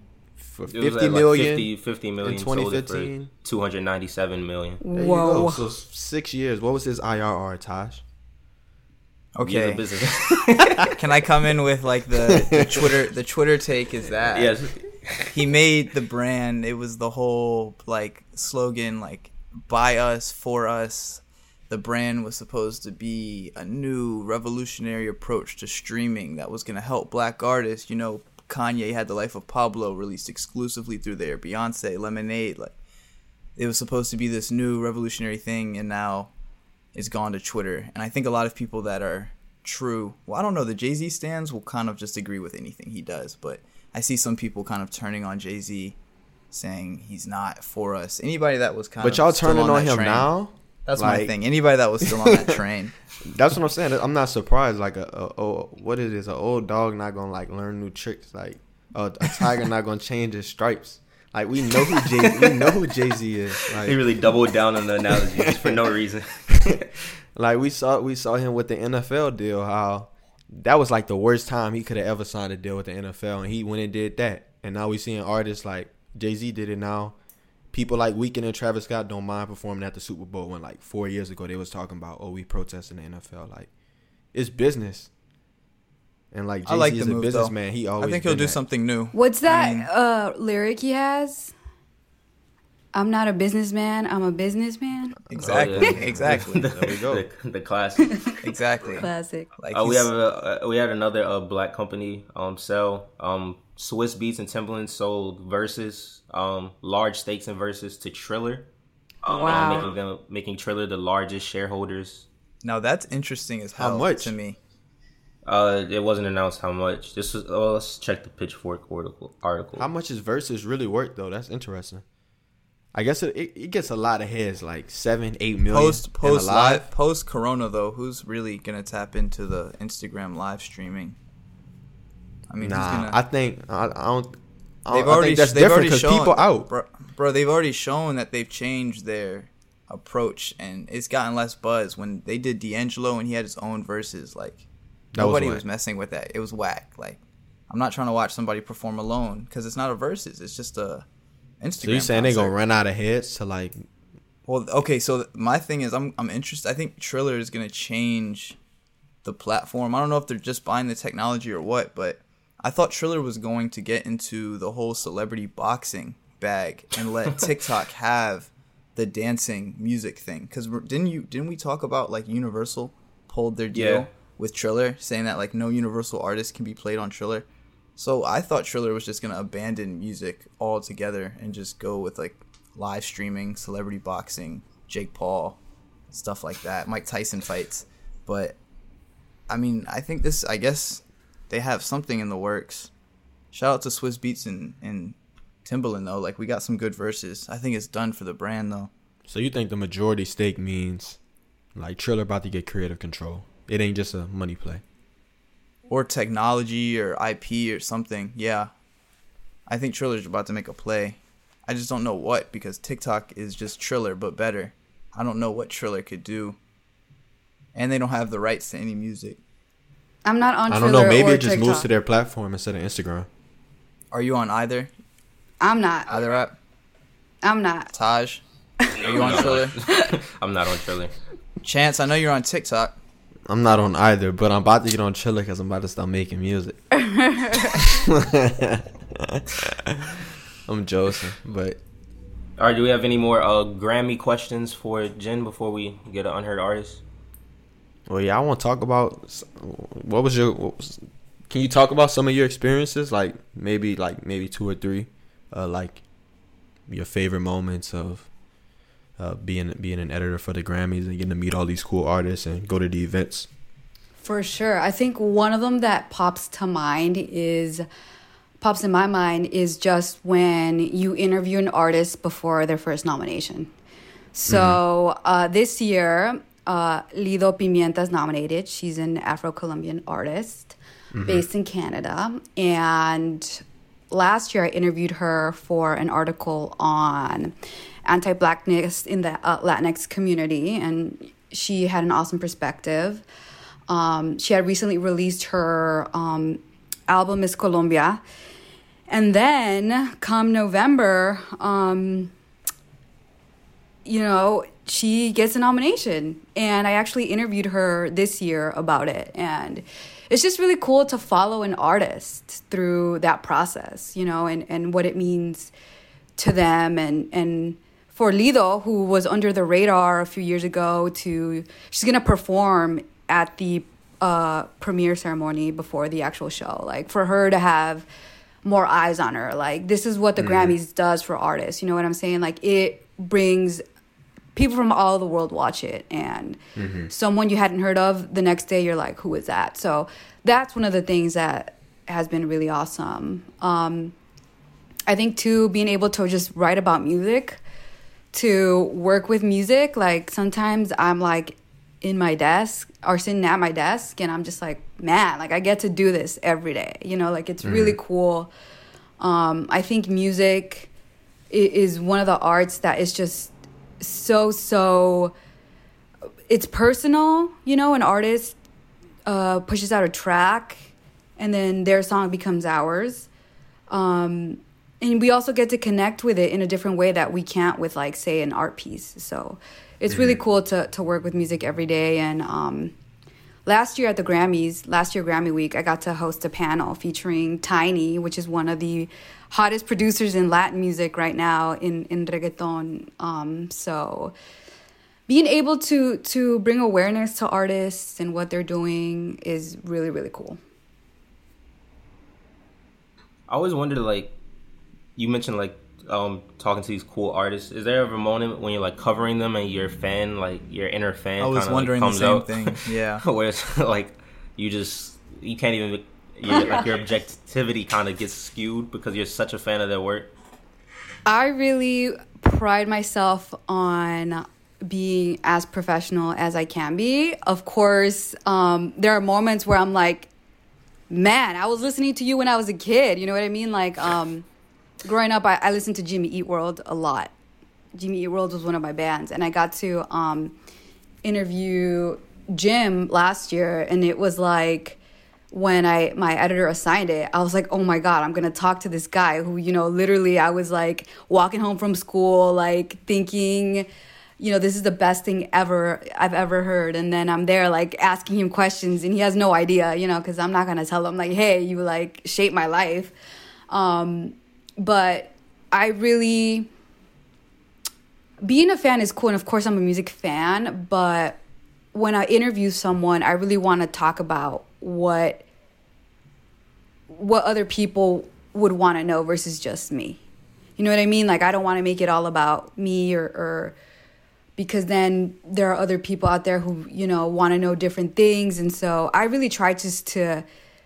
for It was fifty at, million? like 50, 50 million. in sold it for 2015? 297 million. Whoa. So six years. What was his IRR, Tosh? He's a Okay. business. Can I come in with like the, the Twitter the Twitter take is that yes. He made the brand. It was the whole like slogan like by us for us. The brand was supposed to be a new revolutionary approach to streaming that was going to help black artists. You know, Kanye had The Life of Pablo released exclusively through there. Beyonce, Lemonade, like it was supposed to be this new revolutionary thing and now it's gone to Twitter. And I think a lot of people that are true, well, I don't know, the Jay Z stands will kind of just agree with anything he does, but I see some people kind of turning on Jay Z, saying he's not for us. Anybody that was kind But of but y'all still turning on, that him train- now? That's my thing. Anybody that was still on that train. That's what I'm saying. I'm not surprised. Like a, a, a what it is, an old dog not gonna like learn new tricks. Like a, a tiger not gonna change his stripes. Like we know who Jay we know who Jay Z is. Like He really doubled down on the analogy just for no reason. like we saw we saw him with the NFL deal. How that was like the worst time he could have ever signed a deal with the NFL, and he went and did that. And now we're seeing artists like Jay Z did it now. People like Weeknd and Travis Scott don't mind performing at the Super Bowl when like four years ago they was talking about oh we protesting the NFL like it's business. And like I Jay like Z the is a businessman. He always I think he'll do that. something new. What's that I mean- uh, lyric he has? I'm not a businessman. I'm a businessman. Exactly. Oh, yeah. Exactly. there we go. The, the classic. exactly. Classic. Like Uh, we have a, uh, we had another uh, black company um sell um Swizz Beatz and Timbaland sold Verzuz um large stakes and Verzuz to Triller. Um, Wow. making them making Triller the largest shareholders. now that's interesting as hell How much? to me. Uh, it wasn't announced how much. This was. Oh, let's check the Pitchfork article. Article. How much is Verzuz really worth though? That's interesting. I guess it, it, it gets a lot of heads, like seven, eight million. Post post live post Corona though, who's really gonna tap into the Instagram live streaming? I mean, Nah, gonna? I think I, I don't. I, they've don't, I already think that's they've different because shown people out. bro, bro. They've already shown that they've changed their approach, and it's gotten less buzz. When they did D'Angelo and he had his own Verzuz, like That nobody whack. was messing with that. It was whack. Like I'm not trying to watch somebody perform alone because it's not a Verzuz. It's just a Instagram. So you saying they concert. gonna run out of heads to like? Well, okay, so my thing is, I'm I'm interested. I think Triller is gonna change the platform. I don't know if they're just buying the technology or what, but I thought Triller was going to get into the whole celebrity boxing bag and let TikTok have the dancing music thing. Because didn't you didn't we talk about like Universal pulled their deal Yeah. with Triller, saying that like no Universal artist can be played on Triller. So I thought Triller was just gonna abandon music altogether and just go with like live streaming, celebrity boxing, Jake Paul, stuff like that, Mike Tyson fights. But I mean, I think this. I guess they have something in the works. Shout out to Swizz Beatz and and Timbaland though. Like we got some good Verzuz. I think it's done for the brand though. So you think the majority stake means like Triller about to get creative control? It ain't just a money play. Or technology or IP or something. Yeah. I think Triller's about to make a play. I just don't know what because TikTok is just Triller but better. I don't know what Triller could do. And they don't have the rights to any music. I'm not on I don't Triller know. Maybe or it just TikTok. moves to their platform instead of Instagram. Are you on either? I'm not. Either app? I'm not. Taj? Are you on Triller? I'm not on Triller. Chance, I know you're on TikTok. I'm not on either, but I'm about to get on Triller because I'm about to start making music. I'm joking, but All right. Do we have any more uh Grammy questions for Jen before we get an unheard artist? well, yeah, I want to talk about what was your. What was, can you talk about some of your experiences, like maybe like maybe two or three, uh, like your favorite moments of uh, being being an editor for the Grammys and getting to meet all these cool artists and go to the events. For sure. I think one of them that pops to mind is pops in my mind is just when you interview an artist before their first nomination. So uh, this year, uh, Lido Pimienta is nominated. She's an Afro Colombian artist based in Canada. And last year, I interviewed her for an article on anti blackness in the uh, Latinx community. And she had an awesome perspective. Um, she had recently released her um, album, Miss Colombia. And then come November, um, you know, she gets a nomination. And I actually interviewed her this year about it. And it's just really cool to follow an artist through that process, you know, and, and what it means to them. And, and for Lido, who was under the radar a few years ago, to she's going to perform at the uh, premiere ceremony before the actual show. Like for her to have more eyes on her. Like this is what the Grammys does for artists. You know what I'm saying? Like it brings people from all the world watch it and someone you hadn't heard of the next day you're like who is that? So that's one of the things that has been really awesome. Um, i think too being able to just write about music to work with music like sometimes i'm like in my desk or sitting at my desk and i'm just like man like i get to do this every day. You know like it's really cool. Um, i think music is one of the arts that is just so so it's personal, you know, an artist uh, pushes out a track and then their song becomes ours. Um, and we also get to connect with it in a different way that we can't with like say an art piece. So it's really cool to to work with music every day and um, last year at the Grammys, last year Grammy Week, I got to host a panel featuring Tainy, which is one of the hottest producers in Latin music right now in in reggaeton. Um, so being able to to bring awareness to artists and what they're doing is really really cool. I always wondered, like, you mentioned like um talking to these cool artists. Is there ever a moment when you're like covering them and your fan, like your inner fan, I was kinda, wondering like, the comes same out, thing. Yeah. where it's like you just you can't even your like your objectivity kind of gets skewed because you're such a fan of their work. I really pride myself on being as professional as I can be. Of course, um, there are moments where I'm like, man, I was listening to you when I was a kid. You know what I mean? Like, um, growing up, I, I listened to Jimmy Eat World a lot. Jimmy Eat World was one of my bands, and I got to um, interview Jim last year, and it was like when I my editor assigned it, I was like, oh my god, I'm gonna talk to this guy who you know literally I was like walking home from school, like thinking. You know, this is the best thing ever I've ever heard. And then I'm there, like, asking him questions, and he has no idea, you know, because I'm not going to tell him, like, hey, you, like, shaped my life. Um, but I really being a fan is cool and of course I'm a music fan, but when I interview someone, I really want to talk about what what other people would want to know versus just me. You know what I mean? Like I don't want to make it all about me or or because then there are other people out there who, you know, want to know different things and so I really try just to